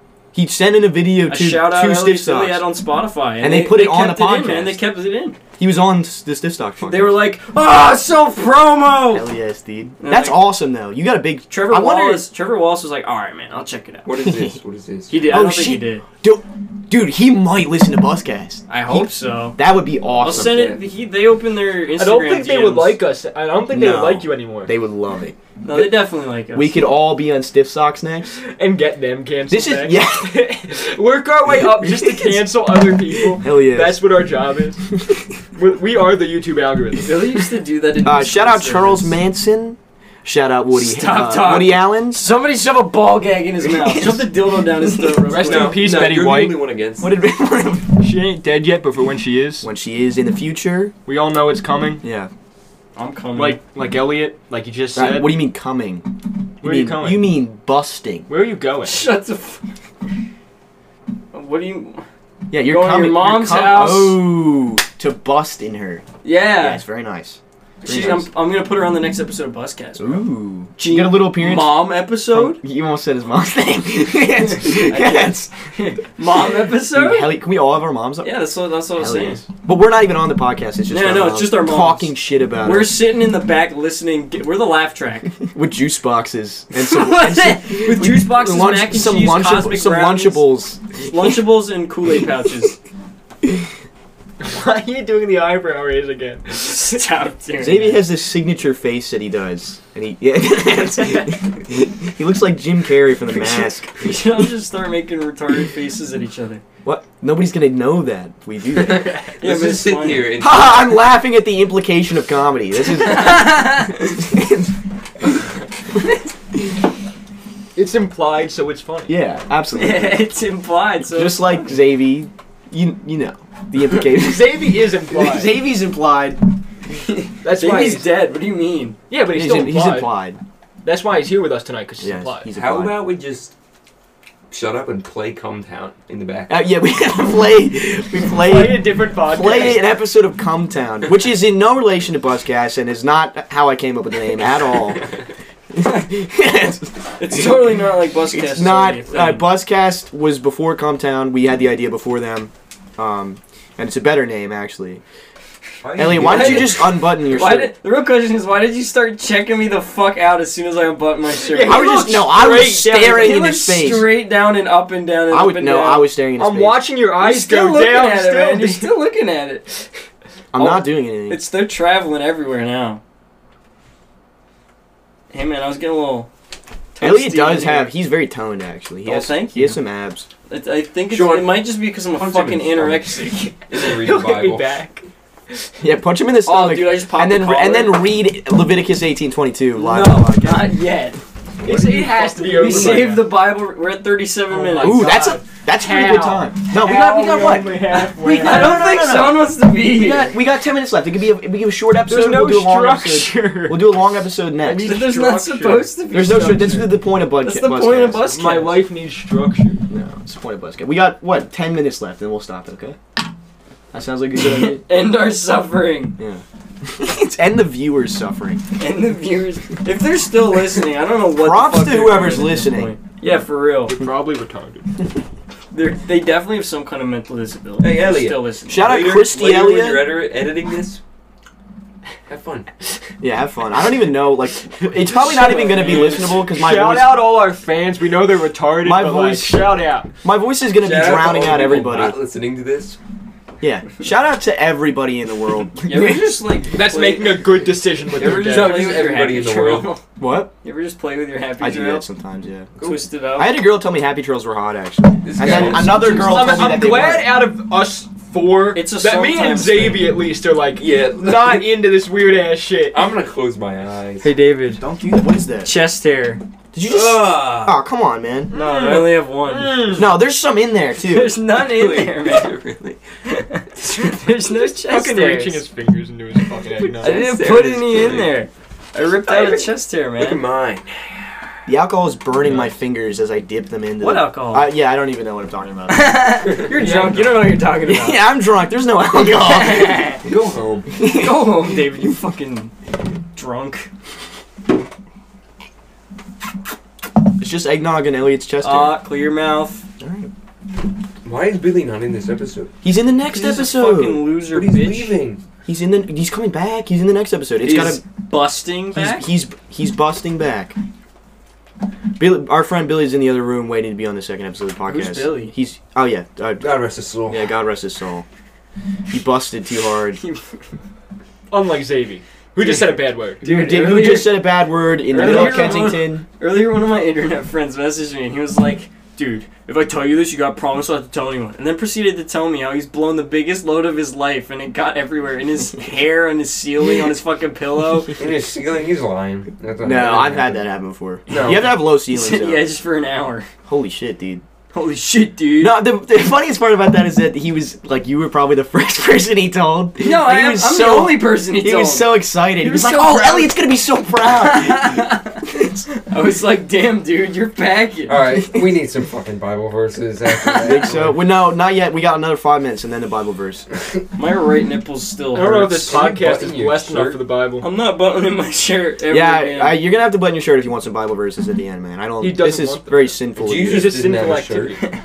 He sent in a video I to shout out to Ellie stiff Silly socks. on Spotify, And they put it on kept the in, man. podcast. They kept it in. He was on s- the stiff socks. Podcast. They were like, "Ah, self promo." Hell yes, dude. No, That's like- awesome though. You got a big Trevor I wonder- Wallace. Trevor Wallace was like, "All right, man, I'll check it out." What is this? What is this? He did. I Oh, don't think he shit. did. dude, dude, he might listen to Buzzcast. I hope so. That would be I'll awesome. send it. He, they opened their Instagram. I don't think they would DMs. like us. I don't think they No. would like you anymore. They would love it. No, they definitely like us. We could all be on stiff socks next. and get them canceled. This is back. yeah. Work our way up just to cancel other people. Hell yes. That's what our job is. Uh, We're, we are the YouTube algorithm. Billy used to do that. In Uh, his shout out service. Charles Manson. Shout out Woody. Stop uh, talking. Woody Allen. Somebody shove a ball gag in his mouth. Shove the dildo down his throat. real Rest quick. in peace, no, Betty you're White. The only one against. What did? She ain't dead yet, but for when she is, when she is in the future. Uh, we all know it's coming. Yeah. I'm coming. Like like Elliot, like you just said. what do you mean coming? Where are mean, you coming? You mean busting? Where are you going? Shut the. F- what do you? Yeah, you're Going to your coming. mom's you're com- house. Oh, to bust in her. Yeah. Yes, very nice. She, I'm, I'm gonna put her on the next episode of Buzzcast. Ooh. She got a little appearance? Mom episode. You almost said his mom's name. yes. yes. Mom Dude, episode. hell, can we all have our moms up? Yeah, that's what that's what I was Hell saying. yes. But we're not even on the podcast. It's just No, our no, it's moms just our moms. talking shit about We're us sitting in the back listening. Get, we're the laugh track with juice boxes and some with juice boxes, lunch- mac and some cheese, lunchab- cosmic some brownies, lunchables. lunchables, and Kool Aid pouches. Why are you doing the eyebrow raise again? Stop doing Xavier that. has this signature face that he does, and he yeah, he looks like Jim Carrey from The Mask. We should all just start making retarded faces at each other. What? Nobody's gonna know that if we do that. Yeah, Let's but just it's sit funny. here and Ha ha, I'm laughing at the implication of comedy. This is It's implied, so it's funny. yeah, absolutely. it's implied. So Just like Xavi, you you know the implication. Xavier is implied. Xavi's implied. That's why Xavier's he's dead. What do you mean? Yeah, but he's, He's, still in- implied. he's implied. That's why he's here with us tonight, because he's Yes, implied. he's How implied. about we just shut up and play Come Town in the back? Uh, yeah, we play we play play a different podcast. play an episode of Come Town, which is in no relation to Buzzcast and is not how I came up with the name at all. It's totally not like Buzzcast. it's is not. already a Uh, thing. Buzzcast was before Comtown. We had the idea before them, um, and it's a better name actually. Why Ellie, why don't you just unbutton your Why shirt? did, the real question is why did you start checking me the fuck out as soon as I unbuttoned my shirt? Yeah, I was just- no, I was straight down- staring he in looked his face. Straight down and up and down and I up would and no. down. I was staring in his I'm face. watching your You're eyes still go looking down. at it, still man. You're dude. still looking at it. I'm Oh. not doing anything. It's they're traveling everywhere now. Hey man, I was getting a little. Elliot toasty does in here. have. He's very toned actually. He Oh, has, thank He has some abs. It- I think it's, Sean, it might just be because I'm a punch fucking him in the anorexic. Isn't read the He'll hit me Bible? back. Yeah, punch him in the oh, stomach. dude, I just popped and the then and collar. then read Leviticus 18:22 live. no, on the podcast. not yet. It's- It has to be over. We saved the Bible. We're at 37 Oh, minutes. my Ooh, God. that's a that's a pretty good How? time. No, we got we got what? We I No, no, don't no, think no, no. Sean wants to be We here. got we got ten minutes left. It could be a, it could be a short episode. There's no we'll do a long episode. structure. We'll do a long episode next. But there's not Structure. supposed to be. There's no structure. That's structure. the point of Budcast. That's the point of Buzzcast. My life needs structure. No, it's the point of Buzzcast. We got what ten minutes left, and we'll stop. Okay. That sounds like a good idea. End our suffering. Yeah. it's end the viewers' suffering. End the viewers. If they're still listening, I don't know what. Props the fuck to they're whoever's doing at this listening. point. Yeah, for real. You're probably retarded. They're, they definitely have some kind of mental disability. Hey, They're Elliot. Still listening. Shout out Later- Christy later When you're Elliott. edit- editing this, have fun. Yeah, have fun. I don't even know. Like, it's probably not even gonna be listenable because my shout voice, out all our fans. We know they're retarded. My but, like, voice- shout out. my voice is gonna be Shout out to drowning all the out people everybody. Not listening to this. Yeah. Shout out to everybody in the world. You ever just like That's play, making a good decision with There their was death. no- play with everybody your in happy the trail. world. What? You ever just play with your happy I do trail? that sometimes. Yeah. Twist it out. I had a girl tell me happy trails were hot actually, This and guy then is- another girl told I'm, me I'm that they glad were. out of us four, It's a that me and sometimes thing. Xavier at least are like Yeah. not into this weird ass shit. I'm gonna close my eyes. David. Don't do that. What is that? Chest hair. Did you just? Ah. Oh come on, man. No, I only have one. Mm. No, there's some in there too. There's none in there, man. really? There's no chest Fucking hairs. reaching his fingers into his fucking head. I No. didn't Chest hair put is any good. in there. I ripped I out a ripped- chest hair, Look at man. mine. The alcohol is burning my fingers as I dip them into. What the- alcohol? I- yeah, I don't even know what I'm talking about. You're drunk. You don't know what you're talking about. yeah, I'm drunk. There's no alcohol. Go home. Go home, David. You fucking drunk. it's just eggnog and Elliot's chest. hair. Ah, clear your mouth. Why is Billy not in this episode? he's in the next He's a episode. fucking loser, But he's bitch. leaving. He's in the. He's coming back. He's in the next episode. It's He's got busting to. back. He's, he's he's busting back. Billy, our friend Billy's in the other room waiting to be on the second episode of the podcast. Who's Billy? He's oh yeah, uh, God rest his soul. yeah. God rest his soul. He busted too hard. Unlike Xavier, who just said a bad word. Dude, Dude, who earlier- just said a bad word in the middle of Earlier- Kensington? Earlier, one of my internet friends messaged me, and he was like, "Dude, if I tell you this, you got to promise not to tell anyone." And then proceeded to tell me how he's blown the biggest load of his life, and it got everywhere in his hair, on his ceiling, on his fucking pillow. In his ceiling, he's lying. That's not No, happening. I've had that happen before. No. You have to have low ceilings. though. yeah, just for an hour. Holy shit, dude. Holy shit, dude. No, the, the funniest part about that is that he was like, you were probably the first person he told. No, Like, I he am, I'm was the only person he, He told. was so excited. He, He was, was like, so "Oh, proud." Elliot's gonna be so proud." I was like, damn, dude, you're Uh, packing. All right, we need some fucking Bible verses. After that. Think so? Well, no, not yet. We got another five minutes and then the Bible verse. My right nipple's still I don't know if hurts. this podcast is Button your blessed enough shirt. for the Bible. I'm not buttoning my shirt ever yeah, again. I, you're gonna have to button your shirt if you want some Bible verses at the end, man. I don't. He This doesn't is want them. very sinful. of you. Jesus It's a didn't have sinful a shirt. activity.